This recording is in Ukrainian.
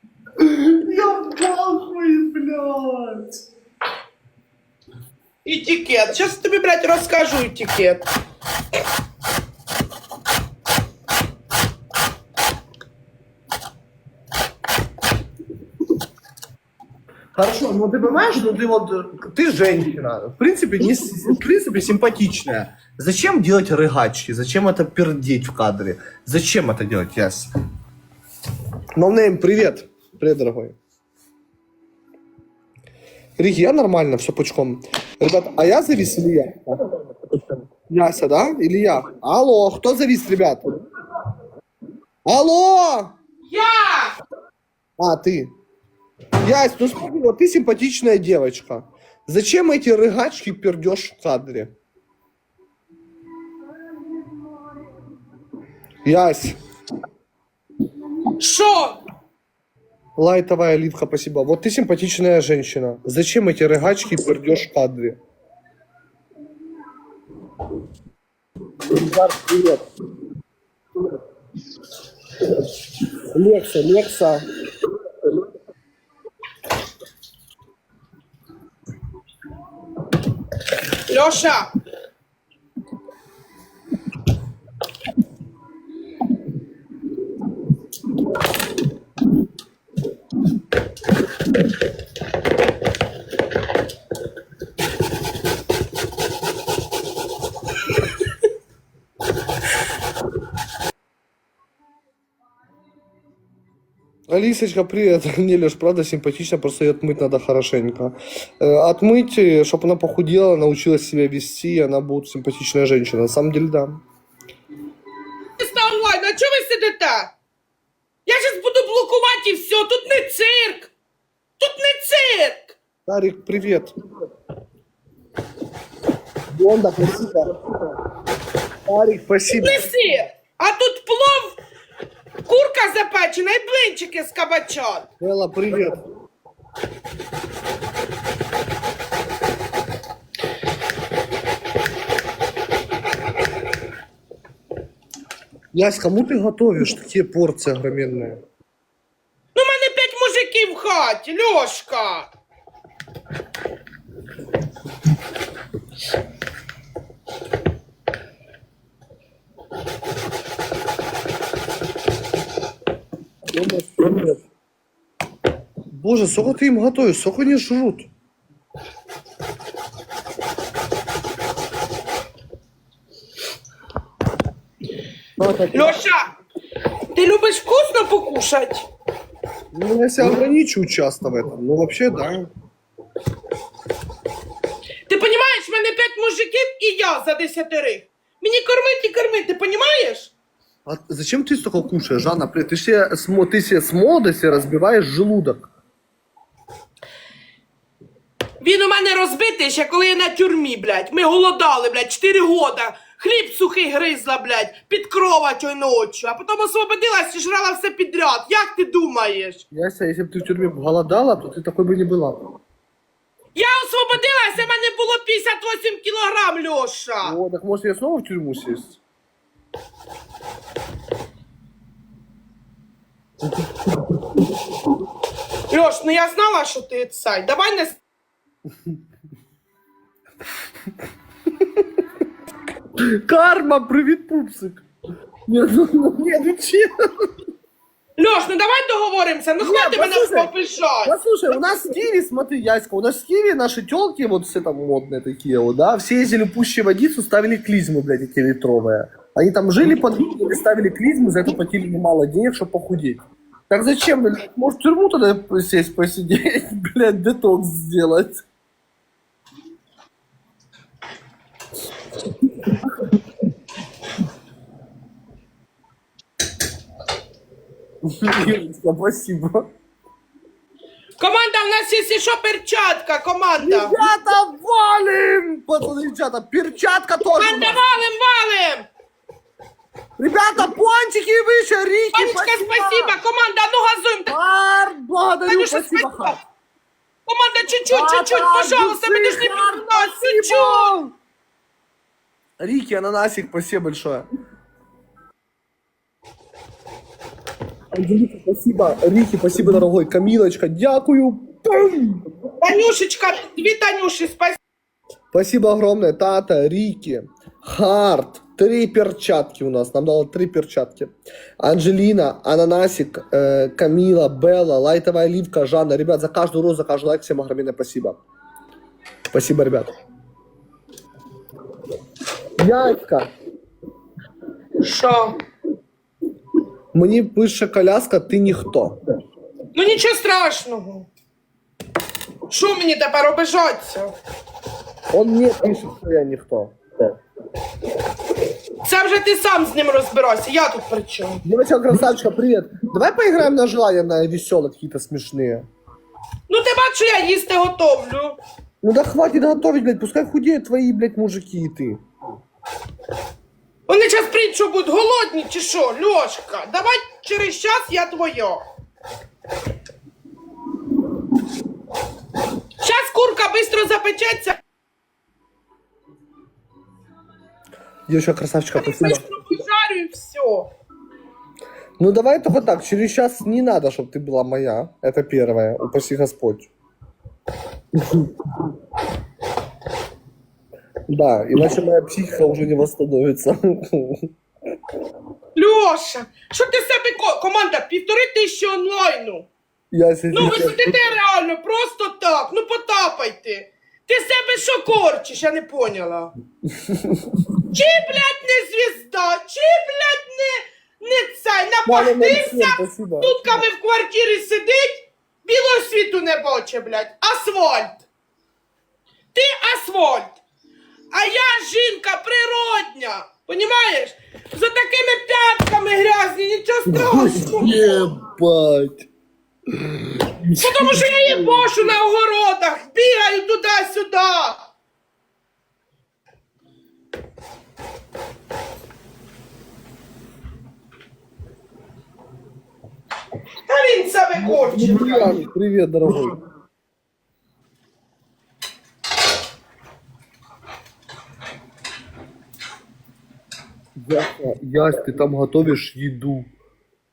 Я вдохну, блядь. Етикет. Зараз тобі, блядь, розкажу етикет. Хорошо, ну ты понимаешь, ну ты вот, ты женщина, в принципе, не, в принципе, симпатичная. Зачем делать рыгачки? Зачем это пердеть в кадре? Зачем это делать, Яс? Ноунейм, привет. Привет, дорогой. Рик, я нормально, все пучком. Ребят, а я завис или я? Яся, да? Или я? Алло, кто завис, ребят? Алло! Я! А, ты. Ясь, ну смотри, вот ты симпатичная девочка. Зачем эти рыгачки пердешь в кадре? Ясь, Що? лайтовая оливка, спасибо. Вот ты симпатичная женщина. Зачем эти рыгачки пердешь в кадре? Ильдар, привет. Лекса, Лекса. Льоша! Алисочка, привет. Не, Леш, правда симпатично, просто ее отмыть надо хорошенько. Э, Отмыть, чтобы она похудела, научилась себя вести, и она будет симпатичная женщина. На самом деле, да. Вставай, на чого ви сидите? Я зараз буду блокувати і все, тут не цирк! Тут не цирк! Тарик, привет. Бонда, спасибо. Тарик, спасибо. Не сир! А тут плов, Курка запечена і блинчики з кабачок. Элла, привет. Ясь, кому ты готовишь? Такие порции огроменные. Ну, у ну, мене п'ять мужиків в хаті, Льошка. Боже, сколько ты им готовишь, сколько они жрут? Льоша, ти любиш вкусно покушать? Ну, я себя ограничиваю часто в этом. Ну, вообще, да. Ти розумієш, в мене п'ять мужиків і я за десятерих. Мені кормити і кормити, розумієш? А зачем ты столько кушаешь, Жанна? Ты себе ты себе с молодости разбиваешь желудок. Він у мене розбитий ще, коли я на тюрмі, блядь. Ми голодали, блядь, 4 года. Хліб сухий гризла, блядь, під кроватью ночі, а потім освободилась і жрала все підряд. Як ти думаєш? Яся, если б ти в тюрмі голодала, то ты такой бы не была. Я освободилася, в мене було 58 кілограм, Льоша. О, так може я снова в тюрму сесть? Льош, ну я знала, що ти цей. Давай не... Карма, привет, пупсик. Нет, ну, ну, нет, ну че? Леш, ну давай договоримся, ну хватит меня попишать. Послушай, у нас в Киеве, смотри, Яська, у нас в Киеве наши телки, вот все там модные такие вот, да, все ездили пуще водицу, ставили клизмы, блядь, эти литровые. Они там жили под людьми, ставили клизмы, за это платили немало денег, чтобы похудеть. Так зачем, блядь, может в тюрьму тогда сесть, посидеть, блядь, детокс сделать? Спасибо. Команда, у нас є що перчатка, команда. Ребята, валим! Пацаны, девчата, перчатка тоже. Команда, валим, валим! Ребята, пончики выше, Рики, Панечка, спасибо, команда, ну газуємо. Харт, благодарю, Танюша, спасибо, спасибо. Команда, чуть-чуть, чуть-чуть, пожалуйста, ж не Харт, нас, чуть-чуть. Рики, ананасик, спасибо большое. Анжелика, спасибо. Рики, спасибо, дорогой. Камилочка, дякую. Пум! Танюшечка, дві Танюші, спасибо. Спасибо огромное, Тата, Рики, Харт. Три перчатки у нас. Нам дало три перчатки. Анжелина, Ананасик, э, Камила, Белла, Лайтовая Оливка, Жанна. Ребят, за каждую розу, за каждый лайк всем огромное спасибо. Спасибо, ребят. Яська, Що? Мені пише коляска, ти ніхто. Ну нічого страшного. Що мені тепер обижатися? Он мені пише, що я ніхто. Це вже ти сам з ним розбирайся, я тут при чому. Девочка, красавчика, привіт. Давай поіграємо на желання на веселі, якісь смішні. Ну ти бачу, я їсти готовлю. Ну да хватит готовить, блядь, пускай худеют твои, блядь, мужики и ты. Вони зараз прийдуть, що будуть голодні чи що, Льошка, давай через час я твоя. Зараз курка швидко запечеться. Дівча красавчика пожарю і все. Ну давай только так, через час не надо, чтобы ты была моя. Это первое, упаси Господь. Да, иначе моя психика уже не восстановится. Льоша, що ти себе ко- команда півтори тисячі онлайну? Я сидел... Ну ви сидите реально, просто так, ну потапайте. Ти себе що корчиш, я не поняла. Чи, блядь, не звізда, чи, блядь, не, не цей, Мало напахтився, спасибо. сутками в квартирі сидить, білого світу не бачить, блядь, асфальт. Ти асфальт. А я жінка природня. Понімаєш? За такими п'ятками грязні, нічого страшного. Ебать. Ну, Тому що я їбошу на огородах, бігаю туди-сюди. Та він себе корчить. Привет, дорогой. Яся, Ясь, ты там готовишь еду.